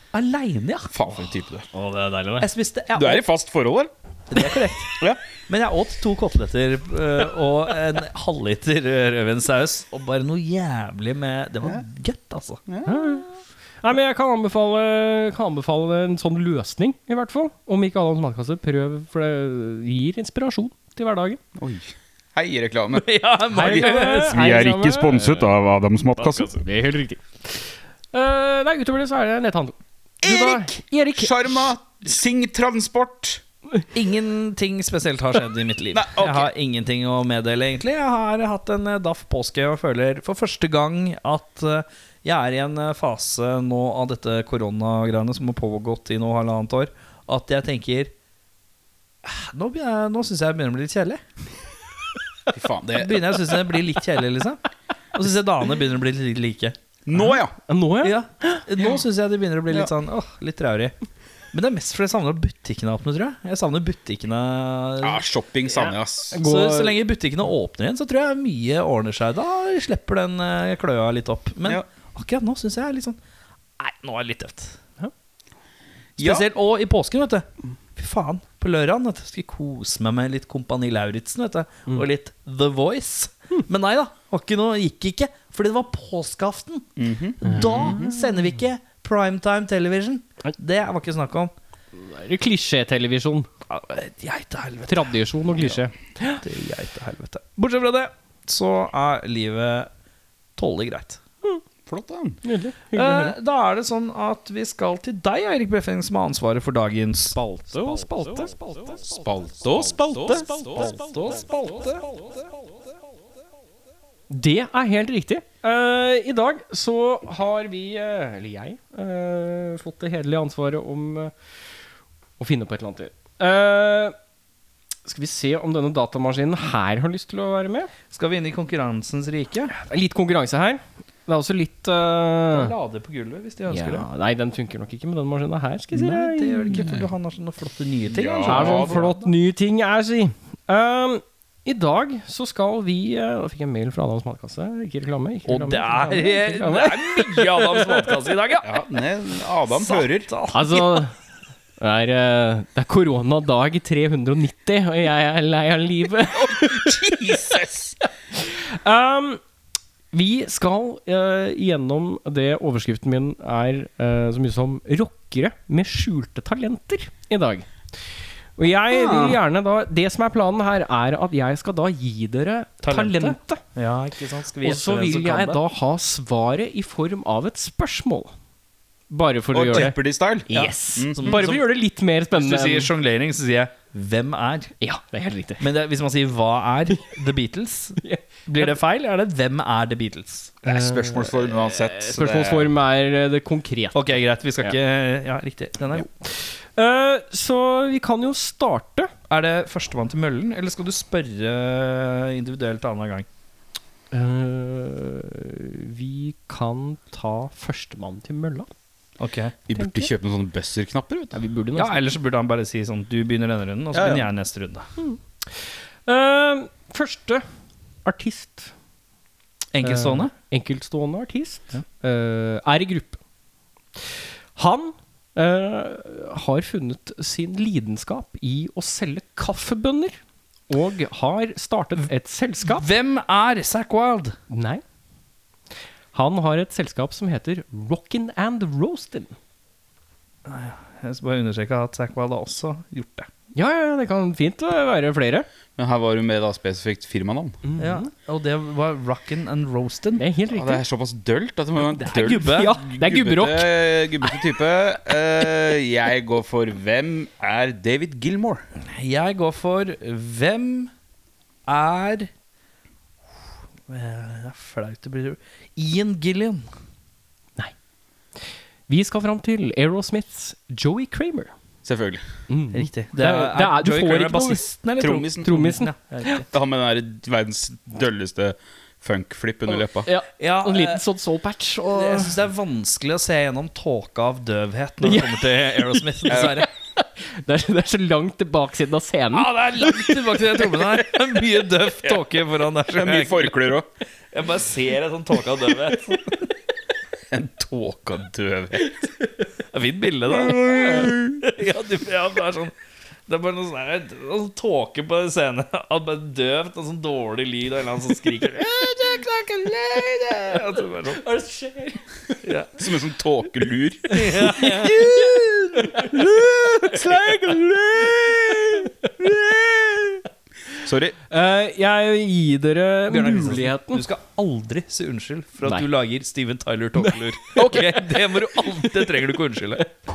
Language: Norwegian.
Aleine, ja. Faen, for en type du er. Å, det er deilig, Jeg spiste, jeg Du er i fast forhold, eller? Det er korrekt. Ja. Men jeg åt to koteletter øh, og en halvliter øh, rødvinssaus. Og bare noe jævlig med Det var godt, altså. Nei, men jeg kan anbefale, kan anbefale en sånn løsning, i hvert fall. Om ikke Adams matkasse, prøv, for det gir inspirasjon til hverdagen. Oi. Hei, reklame. Ja, Hei, eh, hei, sammen. av Adams matkasse. Det er helt riktig. Eh, nei, utover det så er det netthandel. Du da, Erik! Erik! Sjarma, Sing Transport. Ingenting spesielt har skjedd i mitt liv. Nei, ok. Jeg har ingenting å meddele, egentlig. Jeg har hatt en eh, daff påske og føler for første gang at eh, jeg er i en eh, fase nå av dette koronagreiene som har pågått i nå halvannet år, at jeg tenker "Ah, Nå, begynner jeg- nå syns jeg jeg begynner å bli litt kjedelig. Fy faen, det begynner jeg å synes det blir litt kjedelig, liksom. Og syns jeg damene begynner å bli litt like. Nå, ja. Nå, ja. Ja, Nå syns jeg de begynner å bli litt sånn åh, litt traurig. Men det er mest fordi jeg savner butikkene åpne, tror jeg. Jeg savner butikkene Ja, shopping savner jeg, ass. så, så lenge butikkene åpner igjen, så tror jeg mye ordner seg. Da slipper den eh, kløa litt opp. Men Ja. akkurat nå syns jeg er litt sånn Nei, nå er det litt tøft. Ja. Spesielt, Og i påsken, vet du. Fy faen. På lørdagen vet du, skal jeg kose meg med litt Kompani Lauritzen vet du, Mm. og litt The Voice. Men nei da. Var ikke noe, gikk ikke. Fordi det var påskeaften. Mhm. Da sender vi ikke primetime television. Nei. Det var ikke snakk om. Klisjételevisjon. Geite helvete. Tradisjon og klisjé. Geite helvete. Bortsett fra det, så er livet tålelig greit. Flott, da. Nydelig. Eh, Hyggelig å høre. da er det sånn at vi skal til deg, Eirik Befring, som har ansvaret for dagens Spalte og spalte. Spalte og spalte. Spalte og spalte. Det er helt riktig. Eh, I dag så har vi, eh, eller jeg, eh, fått det hederlige ansvaret om eh, å finne på et eller annet. Eh, skal vi se om denne datamaskinen her har lyst til å være med. Skal vi inn i konkurransens rike? Det er litt konkurranse her. Det er også litt eh, Lade på gulvet hvis de ønsker det. ja, Nei, den funker nok ikke med den maskinen her, skal jeg si Nei, deg. det gjør det ikke, for han har sånne flotte nye ting. Ja. han, Det er skjønner sånn du. flott ny ting er, si. Um, I dag så skal vi eh, Nå fikk jeg mail fra Adams matkasse. Ikke reklame. Ikke Og reklame det ikke er, reklame, ikke reklame. det er mye Adams matkasse i dag, ja! Ja, nei, Adam hører. Altså det er, eh, det er koronadag 390, og jeg er lei av livet. Jesus! Um, vi skal eh, gjennom det overskriften min er eh, så mye som 'rockere med skjulte talenter' i dag. Og jeg Ah. vil gjerne da Det som er planen her, er at jeg skal da gi dere Talentet. talentet. Ja, ikke sant? Skal vi Og gjette så hvem vil som kan jeg det? da ha svaret i form av et spørsmål. Bare for å Og gjøre det Jeopardy-style. Ja. Yes. Mm. Bare for å gjøre det litt mer Hvis du spennende. sier enn- sjonglering, så sier jeg Hvem er? Ja, det er helt riktig. Men det, hvis man sier 'Hva er The Beatles', blir det feil? Er det 'Hvem er The Beatles'? Det er spørsmålsform uansett. så det- Spørsmålsform er eh, det konkrete. Ok, greit. Vi skal ikke Ja, riktig. Den er god. Eh, så vi kan jo starte. Er det førstemann til møllen, eller skal du spørre individuelt annenhver gang? Eh, vi kan ta førstemann til mølla. Ok Vi burde kjøpe noen sånne buzzer-knapper. vet du. Ja, vi burde Ja, Ellers så burde han bare si sånn Du begynner denne runden, og så Ja, ja. begynner jeg neste runde. Eh, første artist. Enkeltstående? Eh, enkeltstående artist. Eh, er i gruppe. Han eh, har funnet sin lidenskap i å selge kaffebønner. Og har startet et selskap Hvem er Zack Wild? Nei. Han har et selskap som heter Rockin' and Roastin'. Jeg skal bare understreke at Zack Wild har også gjort det. Ja, ja, det kan fint være flere. Men her var du med da spesifikt firmanavn. Mm. Mm. Ja, Og det var Rockin' and Roastin'. Det er helt Ja, det riktig. er såpass dølt at det må være en dølt gubbe. Ja, det er gubberock. gubbete- Gubbete type. Eh, jeg går for hvem er David Gilmore? Jeg går for Hvem er Det er flaut det blir Ian Gillian. Vi skal fram til Aerosmiths Joey Kramer. Mm. Selvfølgelig. Riktig. Det er- det er- du Joey får Kramer ikke noe- bassisten, eller? Trommisen. Trommisen. Ja, det er riktig. Det har med den der verdens dølleste funk-flipp under leppa. Ja, Ja, En eh, liten sånn soul patch. Og... Jeg syns det er vanskelig å se gjennom tåka av døvhet når det kommer til Aerosmith, dessverre. Det, er, det er så langt til baksiden av scenen. Ja, «Ah, det er langt tilbake til de trommene her. Det er mye døv tåke foran der. Det er mye forklær òg. Jeg bare ser en sånn tåke av døvhet. En tåkadøv Det er fint bilde, da. ja, du, ja, det er sånn Det er bare noe sånn her, noe sånn tåke på scenen. Alt bare døvt og sånn dårlig lyd og en eller annen som skriker Ja, det er bare sånn. som en sånn tåkelur. Sorry. Eh, jeg gir dere Bjørnar Kristiansen, muligheten. Du skal aldri si unnskyld for at Nei. du lager Steven Tyler tåkelur. okay. Det må du alltid, det trenger du ikke å unnskylde.